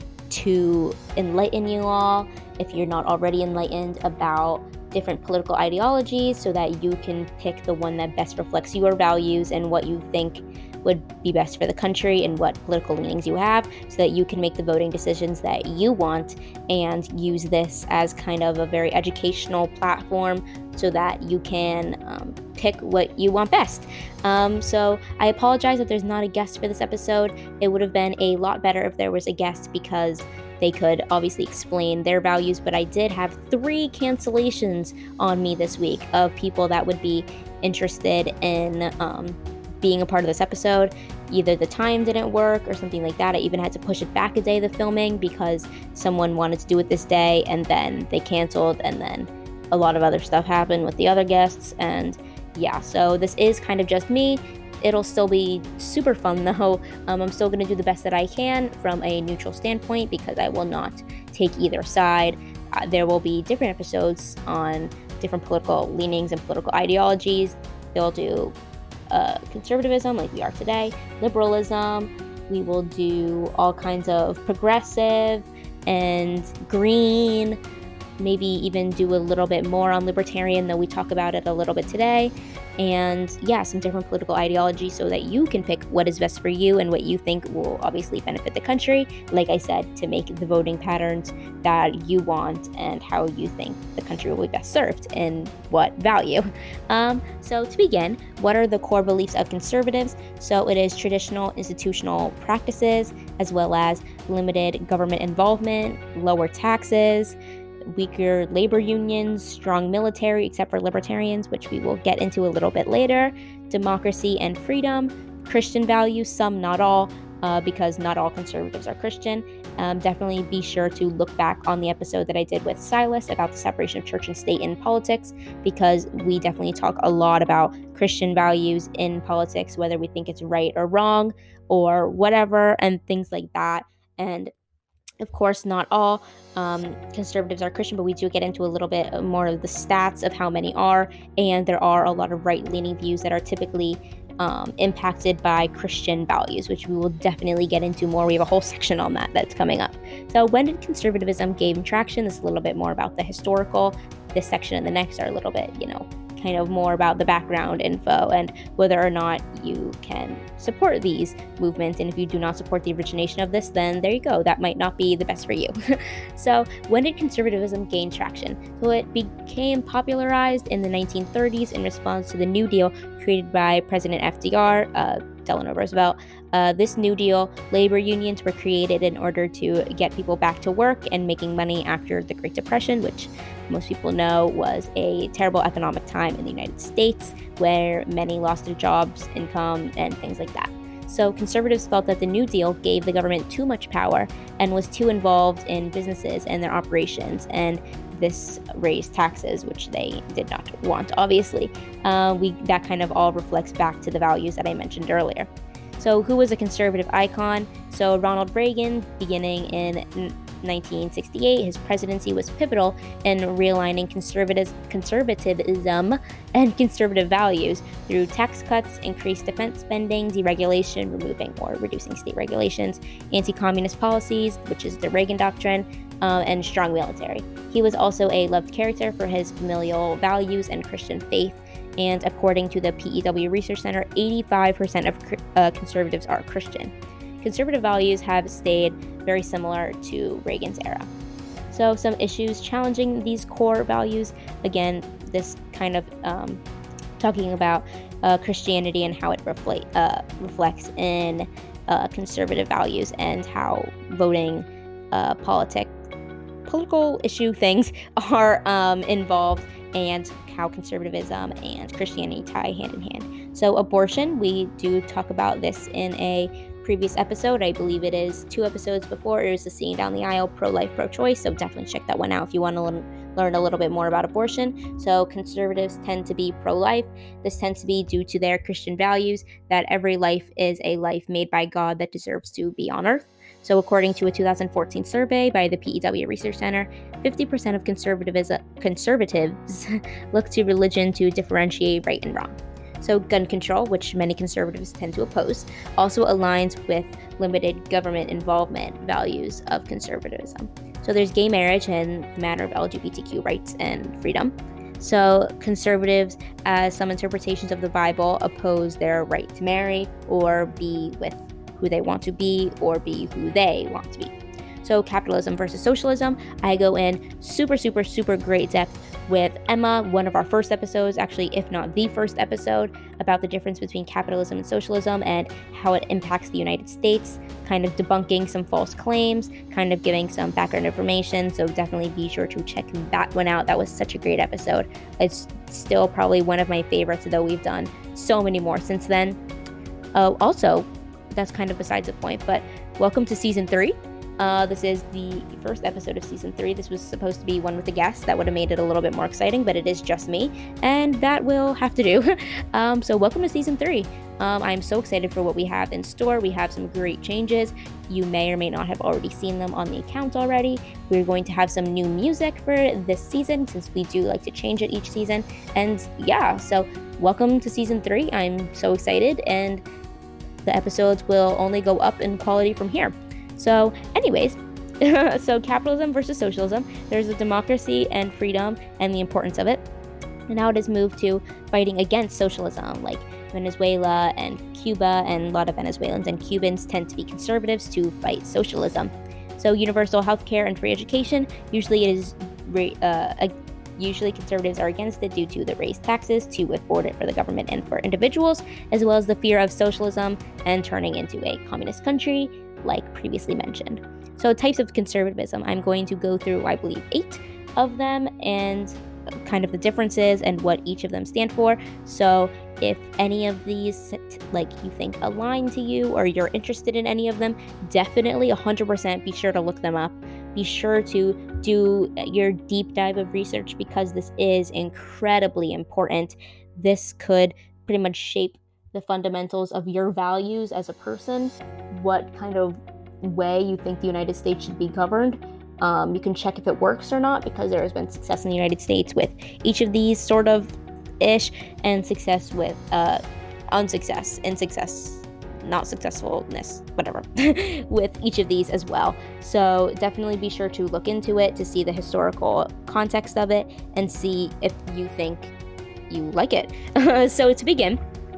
to enlighten you all, if you're not already enlightened, about different political ideologies so that you can pick the one that best reflects your values and what you think would be best for the country and what political leanings you have so that you can make the voting decisions that you want and use this as kind of a very educational platform so that you can um, pick what you want best. Um, so I apologize that there's not a guest for this episode. It would have been a lot better if there was a guest because they could obviously explain their values, but I did have three cancellations on me this week of people that would be interested in um, being a part of this episode. Either the time didn't work or something like that. I even had to push it back a day, the filming, because someone wanted to do it this day and then they canceled, and then a lot of other stuff happened with the other guests. And yeah, so this is kind of just me. It'll still be super fun though. Um, I'm still going to do the best that I can from a neutral standpoint because I will not take either side. Uh, there will be different episodes on different political leanings and political ideologies. They'll do uh, conservatism, like we are today, liberalism. We will do all kinds of progressive and green, maybe even do a little bit more on libertarian, though we talk about it a little bit today and yeah, some different political ideologies so that you can pick what is best for you and what you think will obviously benefit the country. Like I said, to make the voting patterns that you want and how you think the country will be best served and what value. Um, so, to begin, what are the core beliefs of conservatives? So, it is traditional institutional practices as well as limited government involvement, lower taxes weaker labor unions, strong military, except for libertarians, which we will get into a little bit later, democracy and freedom, Christian values, some, not all, uh, because not all conservatives are Christian. Um, definitely be sure to look back on the episode that I did with Silas about the separation of church and state in politics, because we definitely talk a lot about Christian values in politics, whether we think it's right or wrong or whatever, and things like that. And of course, not all um, conservatives are Christian, but we do get into a little bit more of the stats of how many are, and there are a lot of right leaning views that are typically um, impacted by Christian values, which we will definitely get into more. We have a whole section on that that's coming up. So, when did conservatism gain traction? This is a little bit more about the historical. This section and the next are a little bit, you know, kind of more about the background info and whether or not you can support these movements. And if you do not support the origination of this, then there you go. That might not be the best for you. so, when did conservatism gain traction? So, it became popularized in the 1930s in response to the New Deal created by President FDR. Uh, Delano Roosevelt. Uh, this New Deal, labor unions were created in order to get people back to work and making money after the Great Depression, which most people know was a terrible economic time in the United States where many lost their jobs, income, and things like that. So, conservatives felt that the New Deal gave the government too much power and was too involved in businesses and their operations, and this raised taxes, which they did not want, obviously. Uh, we, that kind of all reflects back to the values that I mentioned earlier. So, who was a conservative icon? So, Ronald Reagan, beginning in 1968, his presidency was pivotal in realigning conservatism and conservative values through tax cuts, increased defense spending, deregulation, removing or reducing state regulations, anti communist policies, which is the Reagan Doctrine, uh, and strong military. He was also a loved character for his familial values and Christian faith. And according to the PEW Research Center, 85% of uh, conservatives are Christian. Conservative values have stayed very similar to Reagan's era. So, some issues challenging these core values again, this kind of um, talking about uh, Christianity and how it uh, reflects in uh, conservative values and how voting uh, politic, political issue things are um, involved and how conservatism and Christianity tie hand in hand. So, abortion, we do talk about this in a previous episode. I believe it is two episodes before. It was the Seeing Down the Aisle pro life, pro choice. So definitely check that one out if you want to learn, learn a little bit more about abortion. So conservatives tend to be pro life. This tends to be due to their Christian values that every life is a life made by God that deserves to be on earth. So, according to a 2014 survey by the PEW Research Center, 50% of conservatives look to religion to differentiate right and wrong. So, gun control, which many conservatives tend to oppose, also aligns with limited government involvement values of conservatism. So, there's gay marriage and the matter of LGBTQ rights and freedom. So, conservatives, as some interpretations of the Bible, oppose their right to marry or be with who they want to be or be who they want to be. So, capitalism versus socialism, I go in super, super, super great depth with Emma, one of our first episodes, actually, if not the first episode, about the difference between capitalism and socialism and how it impacts the United States, kind of debunking some false claims, kind of giving some background information. So definitely be sure to check that one out. That was such a great episode. It's still probably one of my favorites, though we've done so many more since then. Uh, also, that's kind of besides the point, but welcome to season three. Uh, this is the first episode of season three. This was supposed to be one with a guest. That would have made it a little bit more exciting, but it is just me, and that will have to do. um, so, welcome to season three. Um, I'm so excited for what we have in store. We have some great changes. You may or may not have already seen them on the account already. We're going to have some new music for this season since we do like to change it each season. And yeah, so welcome to season three. I'm so excited, and the episodes will only go up in quality from here. So, anyways, so capitalism versus socialism, there's a democracy and freedom and the importance of it. And now it has moved to fighting against socialism, like Venezuela and Cuba, and a lot of Venezuelans and Cubans tend to be conservatives to fight socialism. So, universal health care and free education usually it is uh, usually conservatives are against it due to the raised taxes to afford it for the government and for individuals, as well as the fear of socialism and turning into a communist country like previously mentioned. So, types of conservatism, I'm going to go through, I believe, eight of them and kind of the differences and what each of them stand for. So, if any of these like you think align to you or you're interested in any of them, definitely 100% be sure to look them up. Be sure to do your deep dive of research because this is incredibly important. This could pretty much shape the fundamentals of your values as a person, what kind of way you think the United States should be governed. Um, you can check if it works or not because there has been success in the United States with each of these sort of ish and success with uh, unsuccess and success not successfulness whatever with each of these as well so definitely be sure to look into it to see the historical context of it and see if you think you like it so to begin